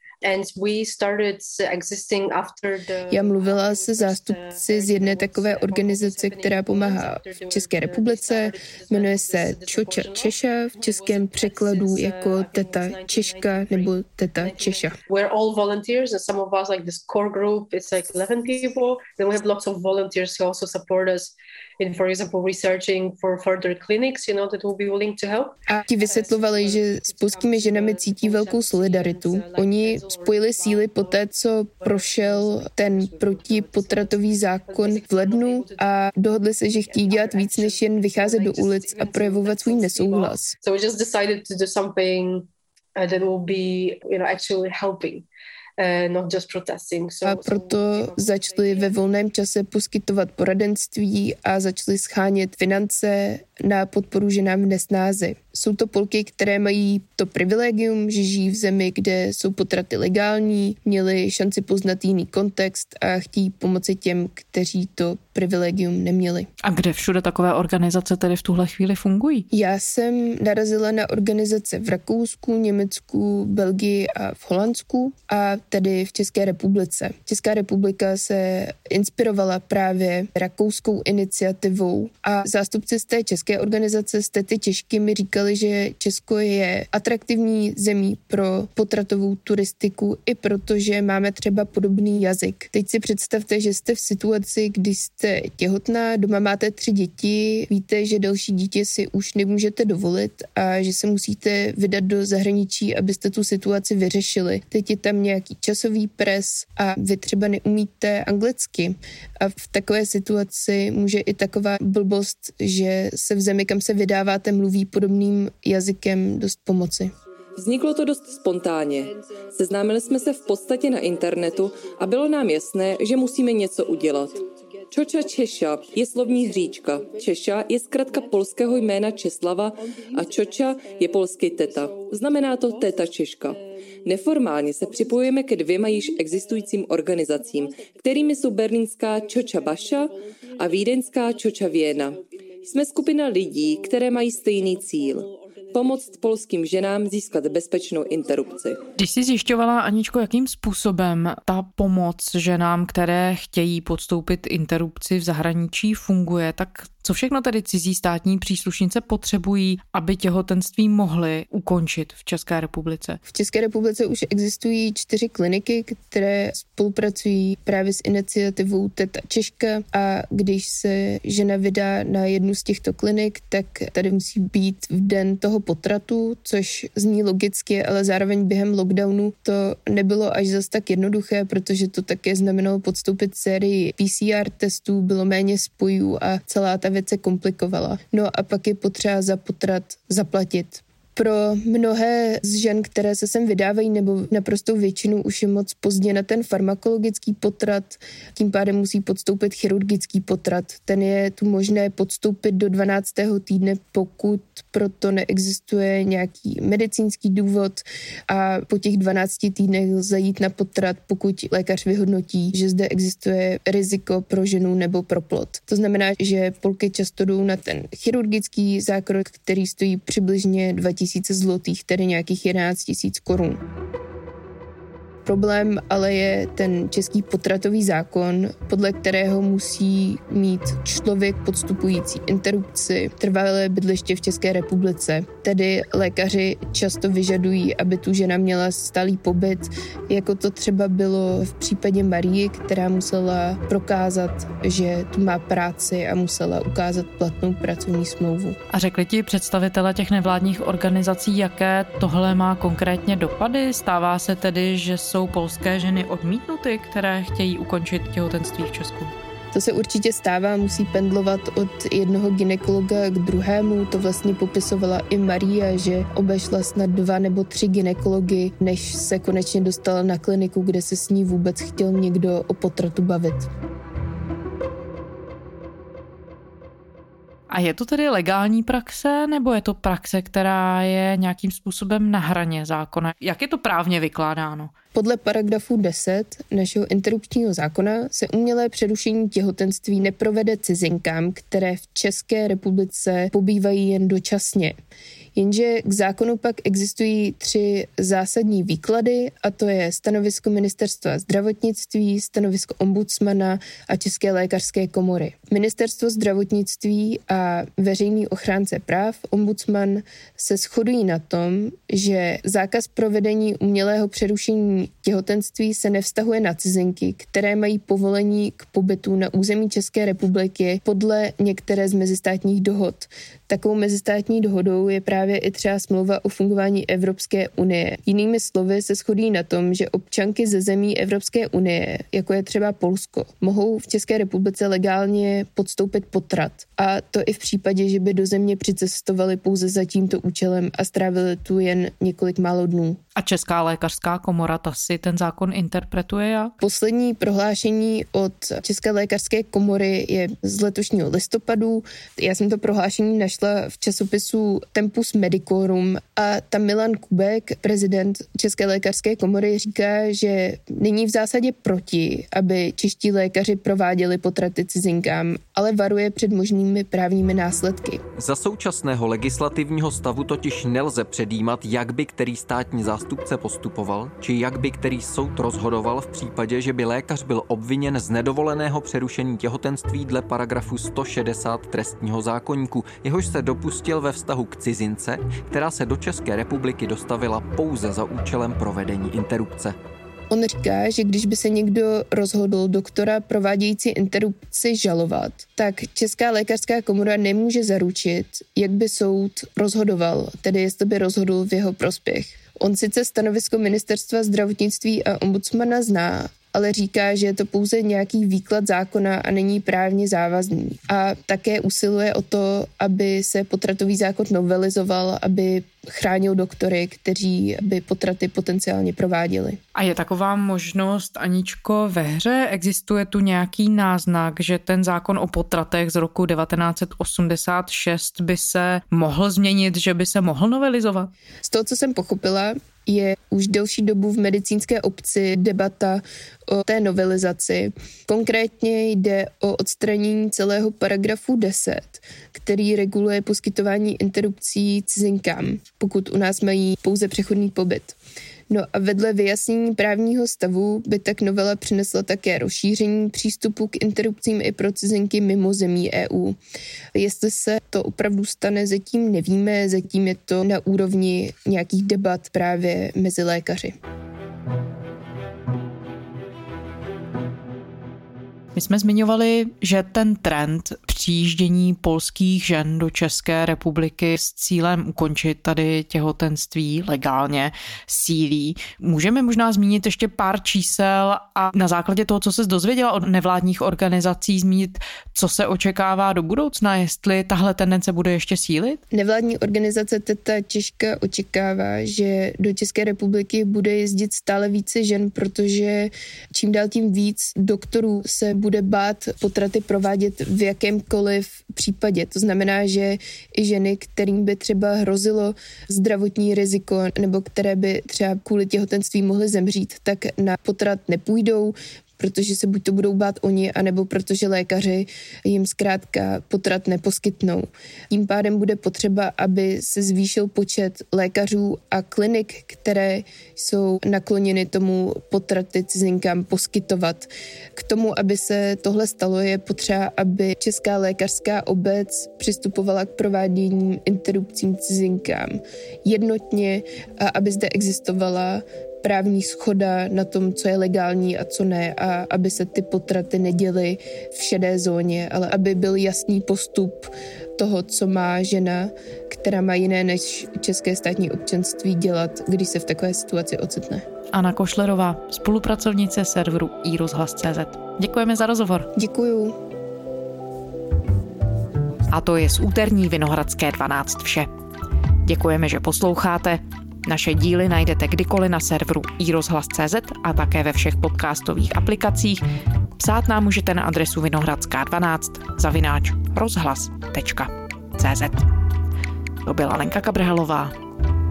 já mluvila se zástupci z jedné takové organizace, která pomáhá v České republice. Jmenuje se Čoča Češa, v českém překladu jako teta Češka nebo teta Češa. We're all volunteers and some of us like this core group, it's like 11 people. Then we have lots of volunteers who also support us in, for example, researching for further clinics, you know, that will be willing to help. A ti vysvětlovali, že s polskými ženami cítí velkou solidaritu. Oni spojili síly po té, co prošel ten protipotratový zákon v lednu a dohodli se, že chtějí dělat víc, než jen vycházet do ulic a projevovat svůj nesouhlas. So we just decided to do something uh, that will be, you know, actually helping. Protesting. So, a proto začali ve volném čase poskytovat poradenství a začali schánět finance na podporu ženám v nesnázi. Jsou to Polky, které mají to privilegium, že žijí v zemi, kde jsou potraty legální, měli šanci poznat jiný kontext a chtějí pomoci těm, kteří to privilegium neměli. A kde všude takové organizace tedy v tuhle chvíli fungují? Já jsem narazila na organizace v Rakousku, Německu, Belgii a v Holandsku a tedy v České republice. Česká republika se inspirovala právě rakouskou iniciativou a zástupci z té české organizace z Tety Češky mi říkali, říkali, že Česko je atraktivní zemí pro potratovou turistiku i proto, že máme třeba podobný jazyk. Teď si představte, že jste v situaci, kdy jste těhotná, doma máte tři děti, víte, že další dítě si už nemůžete dovolit a že se musíte vydat do zahraničí, abyste tu situaci vyřešili. Teď je tam nějaký časový pres a vy třeba neumíte anglicky. A v takové situaci může i taková blbost, že se v zemi, kam se vydáváte, mluví podobným jiným jazykem dost pomoci. Vzniklo to dost spontánně. Seznámili jsme se v podstatě na internetu a bylo nám jasné, že musíme něco udělat. Čoča Češa je slovní hříčka. Češa je zkrátka polského jména Česlava a Čoča je polský teta. Znamená to teta Češka. Neformálně se připojujeme ke dvěma již existujícím organizacím, kterými jsou berlínská Čoča Baša a vídeňská Čoča Věna. Jsme skupina lidí, které mají stejný cíl pomoct polským ženám získat bezpečnou interrupci. Když jsi zjišťovala, Aničko, jakým způsobem ta pomoc ženám, které chtějí podstoupit interrupci v zahraničí, funguje, tak co všechno tedy cizí státní příslušnice potřebují, aby těhotenství mohly ukončit v České republice? V České republice už existují čtyři kliniky, které spolupracují právě s iniciativou Teta Češka a když se žena vydá na jednu z těchto klinik, tak tady musí být v den toho potratu, což zní logicky, ale zároveň během lockdownu to nebylo až zas tak jednoduché, protože to také znamenalo podstoupit sérii PCR testů, bylo méně spojů a celá ta věc se komplikovala. No a pak je potřeba za potrat zaplatit pro mnohé z žen, které se sem vydávají, nebo naprostou většinu už je moc pozdě na ten farmakologický potrat, tím pádem musí podstoupit chirurgický potrat. Ten je tu možné podstoupit do 12. týdne, pokud proto neexistuje nějaký medicínský důvod a po těch 12 týdnech lze jít na potrat, pokud lékař vyhodnotí, že zde existuje riziko pro ženu nebo pro plod. To znamená, že polky často jdou na ten chirurgický zákrok, který stojí přibližně 2000 tisíce zlotých, tedy nějakých 11 tisíc korun. Problém ale je ten český potratový zákon, podle kterého musí mít člověk podstupující interrupci trvalé bydliště v České republice. Tedy lékaři často vyžadují, aby tu žena měla stálý pobyt, jako to třeba bylo v případě Marie, která musela prokázat, že tu má práci a musela ukázat platnou pracovní smlouvu. A řekli ti představitele těch nevládních organizací, jaké tohle má konkrétně dopady? Stává se tedy, že jsou polské ženy odmítnuty, které chtějí ukončit těhotenství v Česku? To se určitě stává, musí pendlovat od jednoho ginekologa k druhému. To vlastně popisovala i Maria, že obešla snad dva nebo tři ginekology, než se konečně dostala na kliniku, kde se s ní vůbec chtěl někdo o potratu bavit. A je to tedy legální praxe, nebo je to praxe, která je nějakým způsobem na hraně zákona? Jak je to právně vykládáno? Podle paragrafu 10 našeho interrupčního zákona se umělé přerušení těhotenství neprovede cizinkám, které v České republice pobývají jen dočasně. Jenže k zákonu pak existují tři zásadní výklady, a to je stanovisko ministerstva zdravotnictví, stanovisko ombudsmana a České lékařské komory. Ministerstvo zdravotnictví a veřejný ochránce práv, ombudsman, se shodují na tom, že zákaz provedení umělého přerušení těhotenství se nevztahuje na cizinky, které mají povolení k pobytu na území České republiky podle některé z mezistátních dohod. Takovou mezistátní dohodou je právě i třeba smlouva o fungování Evropské unie. Jinými slovy se shodí na tom, že občanky ze zemí Evropské unie, jako je třeba Polsko, mohou v České republice legálně podstoupit potrat. A to i v případě, že by do země přicestovali pouze za tímto účelem a strávili tu jen několik málo dnů. A Česká lékařská komora ta si ten zákon interpretuje jak? Poslední prohlášení od České lékařské komory je z letošního listopadu. Já jsem to prohlášení našla v časopisu Tempus Medicorum a tam Milan Kubek, prezident České lékařské komory, říká, že není v zásadě proti, aby čeští lékaři prováděli potraty cizinkám, ale varuje před možnými právními následky. Za současného legislativního stavu totiž nelze předjímat, jak by který státní zástupce postupoval, či jak by který soud rozhodoval v případě, že by lékař byl obviněn z nedovoleného přerušení těhotenství dle paragrafu 160 trestního zákonníku, jehož se dopustil ve vztahu k cizince, která se do České republiky dostavila pouze za účelem provedení interrupce. On říká, že když by se někdo rozhodl doktora provádějící interrupci žalovat, tak Česká lékařská komora nemůže zaručit, jak by soud rozhodoval, tedy jestli by rozhodl v jeho prospěch. On sice stanovisko ministerstva zdravotnictví a ombudsmana zná, ale říká, že je to pouze nějaký výklad zákona a není právně závazný. A také usiluje o to, aby se potratový zákon novelizoval, aby chránil doktory, kteří by potraty potenciálně prováděli. A je taková možnost, Aničko, ve hře? Existuje tu nějaký náznak, že ten zákon o potratech z roku 1986 by se mohl změnit, že by se mohl novelizovat? Z toho, co jsem pochopila, je už delší dobu v medicínské obci debata o té novelizaci. Konkrétně jde o odstranění celého paragrafu 10, který reguluje poskytování interrupcí cizinkám, pokud u nás mají pouze přechodný pobyt. No a vedle vyjasnění právního stavu by tak novela přinesla také rozšíření přístupu k interrupcím i pro cizinky mimo zemí EU. Jestli se to opravdu stane, zatím nevíme, zatím je to na úrovni nějakých debat právě mezi lékaři. My jsme zmiňovali, že ten trend přijíždění polských žen do České republiky s cílem ukončit tady těhotenství legálně sílí. Můžeme možná zmínit ještě pár čísel a na základě toho, co se dozvěděla od nevládních organizací, zmínit, co se očekává do budoucna, jestli tahle tendence bude ještě sílit? Nevládní organizace Teta Češka očekává, že do České republiky bude jezdit stále více žen, protože čím dál tím víc doktorů se bude bát potraty provádět v jakémkoliv případě. To znamená, že i ženy, kterým by třeba hrozilo zdravotní riziko nebo které by třeba kvůli těhotenství mohly zemřít, tak na potrat nepůjdou, protože se buď to budou bát oni, anebo protože lékaři jim zkrátka potrat neposkytnou. Tím pádem bude potřeba, aby se zvýšil počet lékařů a klinik, které jsou nakloněny tomu potraty cizinkám poskytovat. K tomu, aby se tohle stalo, je potřeba, aby Česká lékařská obec přistupovala k provádění interrupcím cizinkám jednotně a aby zde existovala právní schoda na tom, co je legální a co ne a aby se ty potraty neděly v šedé zóně, ale aby byl jasný postup toho, co má žena, která má jiné než české státní občanství dělat, když se v takové situaci ocitne. Anna Košlerová, spolupracovnice serveru iRozhlas.cz. Děkujeme za rozhovor. Děkuju. A to je z úterní Vinohradské 12 vše. Děkujeme, že posloucháte. Naše díly najdete kdykoliv na serveru iRozhlas.cz a také ve všech podcastových aplikacích. Psát nám můžete na adresu vinohradská12 zavináč rozhlas.cz. To byla Lenka Kabrhalová.